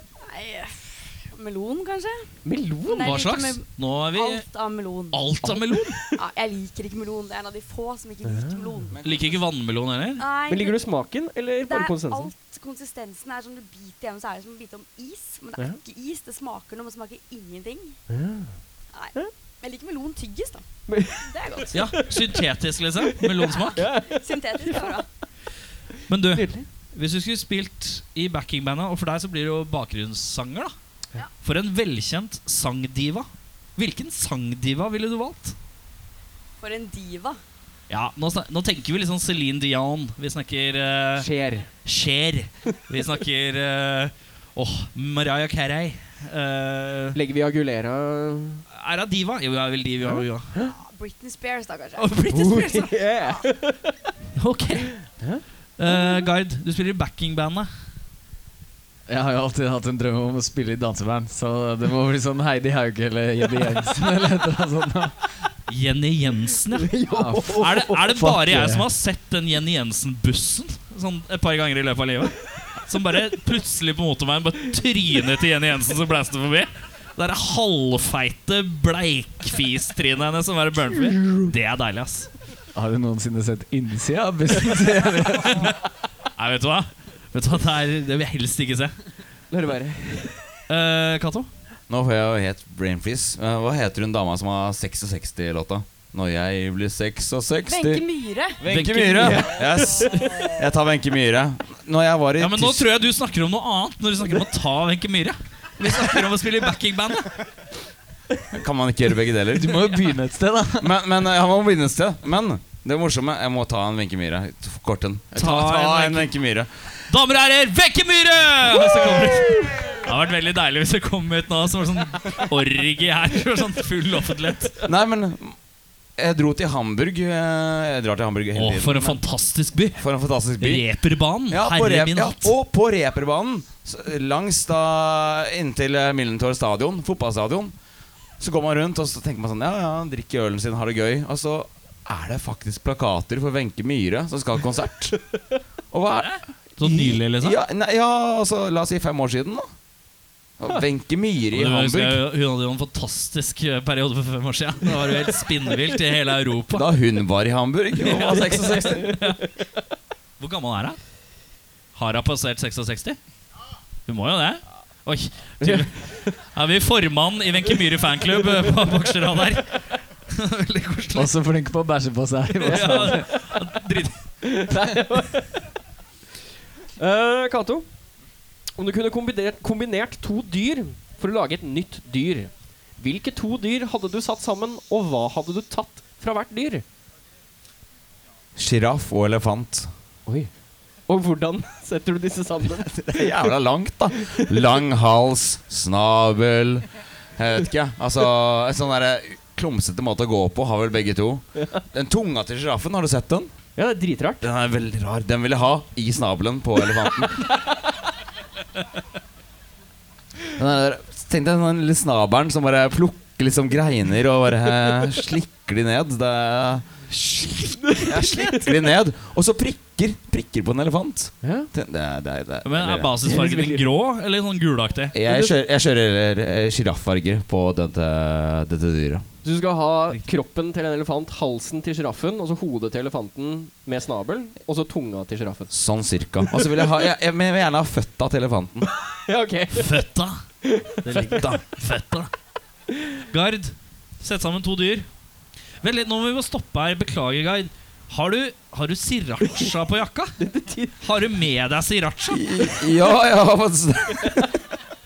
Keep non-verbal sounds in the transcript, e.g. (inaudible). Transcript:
Melon, kanskje? Melon? Nei, Hva jeg liker slags? Nå er vi Alt av melon. Alt av melon? Ja, jeg liker ikke melon. Det er en av de få som ikke liker melon. Liker ikke vannmelon heller. Nei, Men Liker du smaken eller det bare er konsistensen? alt konsistensen er sånn du biter igjen, så er det som å bite om is. Men det er Ja. ikke is. Det smaker noe, men smaker ingenting. Ja. Nei. Ja. Jeg liker melon tyggis, da. (laughs) Men- Det er godt. Ja, Syntetisk, liksom. Melonsmak. Syntetisk er bra. Men du, Nydelig. hvis du skulle spilt i backingbandet, og for deg så blir det jo bakgrunnssanger, da. Ja. For en velkjent sangdiva. Hvilken sangdiva ville du valgt? For en diva. Ja, Nå, snak- nå tenker vi litt sånn Celine Dion. Vi snakker eh, Skjer. Cher. Vi snakker eh, Åh, Mariah Carey. Eh, Legger vi agulera er hun diva? Jo, hun er vel diva. hun, Ja. Ja, Britney Spears, da, kanskje. Og Britney (laughs) Spears, sånn. da. yeah. Ok. Eh, Gard, du spiller i backingbandet. Jeg har jo alltid hatt en drøm om å spille i danseband, så det må bli sånn Heidi Hauge eller Jebbe Jensen (laughs) eller et eller annet sånt. Jenny Jensen, ja. (laughs) Ja, Er det, er det Fuck bare yeah. jeg som har sett den Jenny Jensen-bussen sånn et par ganger i løpet av livet? Som bare plutselig på motorveien bare trynet til Jenny Jensen som blæste forbi. Det er halvfeite bleikfistrynet hennes som er burnfree. Det er deilig, ass. Har du noensinne sett innsida av bussen? til Jebbe Jensen? Nei, vet du hva? Vet du hva? Det, er, det vil jeg helst ikke se. La det være. Eh, Cato? Nå får jeg jo helt brain freeze. Eh, Hva heter hun dama som har 66-låta? Når jeg blir 66 Wenche Myhre. Wenche Myhre! Yes. Jeg tar Wenche Myhre. Når jeg var i Ja, men nå Tysk- tror jeg du snakker om noe annet når du snakker om å ta Wenche Myhre. Vi snakker om å spille i backingbandet. Kan man ikke gjøre begge deler? Du må jo begynne (laughs) et sted, da. Men, men eh, jeg må begynne et sted. Men det morsomme Jeg må ta en Wenche Myhre. Kort en. Jeg tar- Ta en ta en Wenche- Wenche Myhre. Damer og herrer, Wenche Myhre! Hvis det, kommer ut. det hadde vært veldig deilig hvis det kom ut nå som en sånn orgie her. som var Sånn full offentlighet. Nei, men jeg dro til Hamburg. eh, Jeg drar til Hamburg Å, hele tiden. for en fantastisk by. For en fantastisk by. Reperbanen. Ja, på Herre rep, min ja, hatt. og på reperbanen, så- langs da inntil eh, Millentor stadion, fotballstadion, så går man rundt og så tenker man sånn Ja, ja, drikker ølen sin, har det gøy. Og så er det faktisk plakater for Wenche Myhre som skal ha konsert. Og hva er Så nylig, liksom. Ja, nei, ja, altså, la oss si fem år siden, da. Og Wenche Myhre i Og du husker Hamburg. jo- Hun hadde jo en fantastisk eh, periode for fem år siden. Da var det jo helt spinnvilt i hele Europa. Da hun var i Hamburg og (laughs) var 66. Hvor gammel er hun? Har hun passert 66? Hun må jo det. Oi. (laughs) tydelig. Er vi formann i Wenche Myhre fanklubb eh, på Bokserad her? (laughs) Veldig koselig. Også flink på å bæsje på seg. Ja, drit. Eh, Cato, om du kunne kombinert, kombinert to dyr for å lage et nytt dyr, hvilke to dyr hadde du satt sammen, og hva hadde du tatt fra hvert dyr? Sjiraff og elefant. Oi. Og hvordan (laughs) setter du disse sammen? Det er jævla langt, da. Lang hals, snabel Jeg vet ikke. Altså, en sånn der klumsete måte å gå på har vel begge to. Den tunga til sjiraffen, har du sett den? (laughs) Ja, det er dritrart. Den er veldig rar. Den vil jeg ha i snabelen på elefanten. Den der, tenk deg den lille snabelen som bare plukker liksom greiner og bare slikker de ned. Det er- ja, slikker de ned. Og så prikker. Prikker på en elefant. Ja. Det, det, er- det, er- det, er- Men Er basisfargen din grå eller sånn gulaktig? Jeg kjører, jeg kjører eh, sjirafffarger på dette, dette dyret. Så du skal ha kroppen til en elefant, halsen til sjiraffen, og så hodet til elefanten med snabel, og så tunga til sjiraffen. (laughs) Sånn cirka. Og så vil jeg ha Jeg, jeg, men jeg vil gjerne ha føtta til elefanten. Ja, ok. (laughs) Føtta. Føtta. Føtta. Gard, sett sammen to dyr. Vent litt, nå må vi bare stoppe her. Beklager, Gard. Har du, har du sriracha på jakka? (laughs) Har du med deg sriracha? Ja, ja, men,